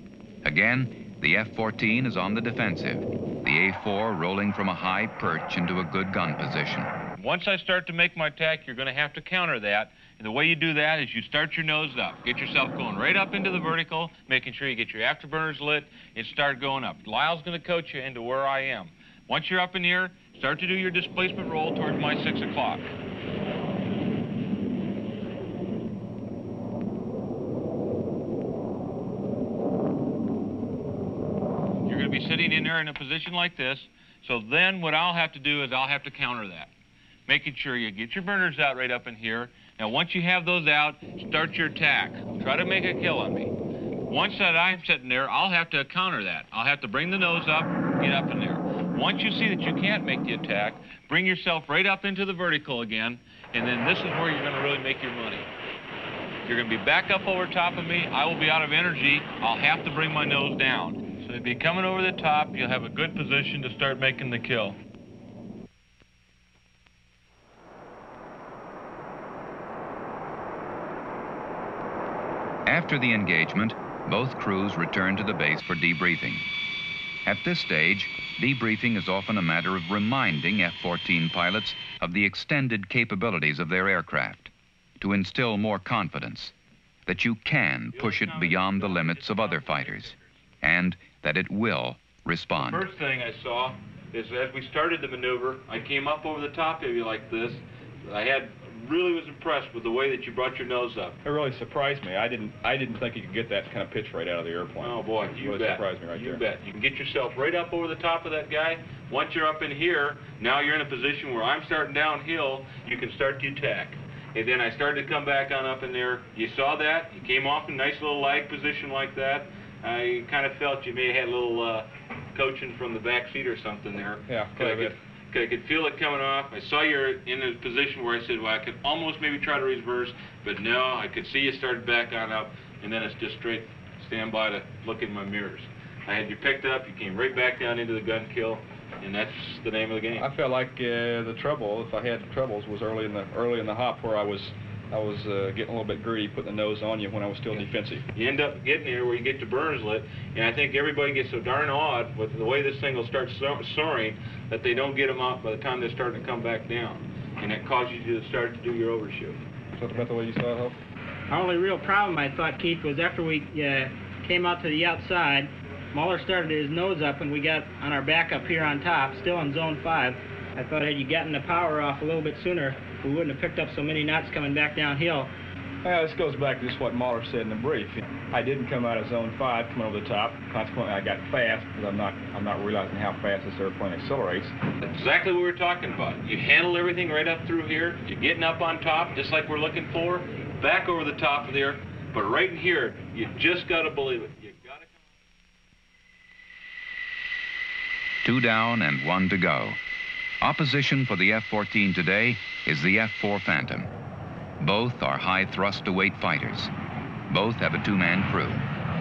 Again, the F-14 is on the defensive, the A-4 rolling from a high perch into a good gun position. Once I start to make my attack, you're going to have to counter that. And the way you do that is you start your nose up. Get yourself going right up into the vertical, making sure you get your afterburners lit, and start going up. Lyle's going to coach you into where I am. Once you're up in here, start to do your displacement roll towards my 6 o'clock. You're going to in a position like this. So then what I'll have to do is I'll have to counter that making sure you get your burners out right up in here. Now, once you have those out, start your attack. Try to make a kill on me. Once that I'm sitting there, I'll have to counter that. I'll have to bring the nose up, get up in there. Once you see that you can't make the attack, bring yourself right up into the vertical again, and then this is where you're going to really make your money. You're going to be back up over top of me. I will be out of energy. I'll have to bring my nose down. They'd be coming over the top. You'll have a good position to start making the kill. After the engagement, both crews return to the base for debriefing. At this stage, debriefing is often a matter of reminding F-14 pilots of the extended capabilities of their aircraft to instill more confidence that you can push it beyond the limits of other fighters and that it will respond. First thing I saw is as we started the maneuver, I came up over the top of you like this. I had really was impressed with the way that you brought your nose up. It really surprised me. I didn't I didn't think you could get that kind of pitch right out of the airplane. Oh boy, It you really bet. surprised me right you there. bet. You can get yourself right up over the top of that guy. Once you're up in here, now you're in a position where I'm starting downhill. You can start to attack. And then I started to come back on up in there. You saw that. You came off in a nice little lag position like that. I kind of felt you may have had a little uh, coaching from the back seat or something there. Yeah, quite I could, I could feel it coming off. I saw you were in a position where I said, well, I could almost maybe try to reverse, but no, I could see you started back on up, and then it's just straight stand by to look in my mirrors. I had you picked up, you came right back down into the gun kill, and that's the name of the game. I felt like uh, the trouble, if I had troubles, was early in the early in the hop where I was I was uh, getting a little bit greedy, putting the nose on you when I was still defensive. You end up getting here where you get to burners lit, and I think everybody gets so darn awed with the way this thing will start so- soaring that they don't get them up by the time they're starting to come back down, and it causes you to start to do your overshoot. Something about the way you saw it, Hope? Our only real problem, I thought, Keith, was after we uh, came out to the outside, Muller started his nose up and we got on our back up here on top, still in zone five. I thought had you gotten the power off a little bit sooner, we wouldn't have picked up so many knots coming back downhill. Yeah, this goes back to just what Mahler said in the brief. I didn't come out of zone five, coming over the top. Consequently, I got fast because I'm not I'm not realizing how fast this airplane accelerates. Exactly what we were talking about. You handle everything right up through here. You're getting up on top, just like we're looking for. Back over the top of there. But right in here, you just got to believe it. You got to. come. Two down and one to go. Opposition for the F-14 today is the F-4 Phantom. Both are high thrust to weight fighters. Both have a two-man crew.